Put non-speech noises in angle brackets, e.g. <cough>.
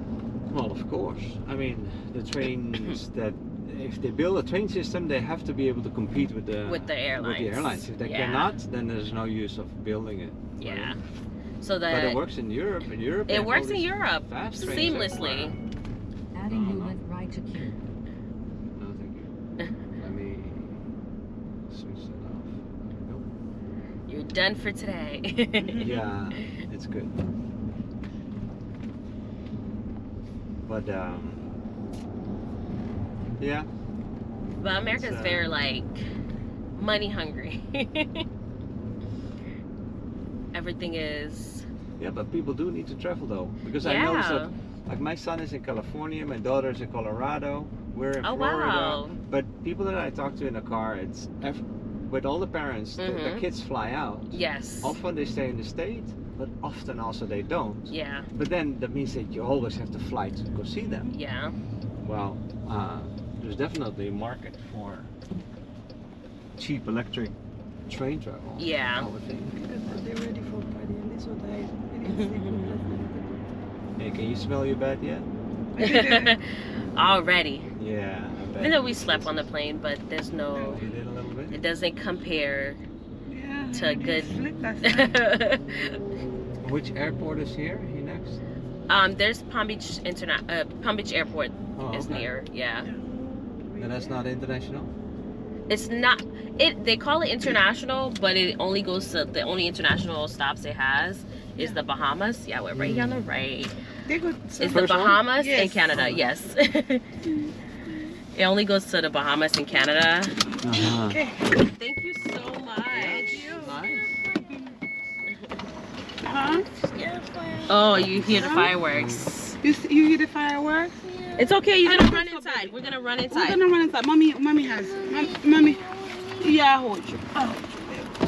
Well, of course. I mean, the <laughs> trains that if they build a train system, they have to be able to compete with the With the With the airlines. airlines. If they Yeah. cannot, then there's no use of building it. Yeah. So But that it works in Europe. In Europe, they it have all works in these Europe fast trains everywhere. seamlessly. Adding Oh, new no. left right to queue. No, thank <laughs> you. Let me switch that off. You're done for today. <laughs> Nope. Yeah, it's good. But um, yeah, But America's So- very like money hungry. <laughs> Everything is yeah. But people do need to travel though, because I noticed that Like my son is in California, my daughter is in Colorado, we're in oh Florida. wow. But people that I talk to in the car, it's ev- with all the parents, the, the Mhm. kids fly out. Yes. Often they stay in the state, but often also they don't. Yeah. But then that means that you always have to fly to go see them. <laughs> Yeah. <laughs> Well, uh, there's definitely a market for cheap electric train travel. Yeah. I would think. They're ready for party and this or that. It is good. Hey, can you smell your bed yet? Already. Yeah. I bet. Even though we slept on the plane, but there's no You did a little bit. it doesn't compare. <laughs> Yeah, To a we good- <laughs> sleep last night. um Which airport is here? You next? Um, there's Palm Beach Interna- uh, Palm Beach Airport Oh, is okay. near. Yeah, Then that's not <laughs> international. it's not. It they call it international, but it only goes to the only international stops it has is Yeah. the Bahamas. Yeah, we're right here on the right. They go It's so the Mm. First one? Bahamas and Yes. Canada. Yes. <laughs> it only goes to the Bahamas and Canada. Uh-huh. okay. Thank you so much. Nice. Huh? Oh, you hear the Huh? fireworks. You see, you hear the fireworks? It's okay. You're gonna I run don't think so, inside. We're gonna run We're inside. gonna run inside. Mommy, mommy has. Mom, mommy, yeah, I hold you. I hold you.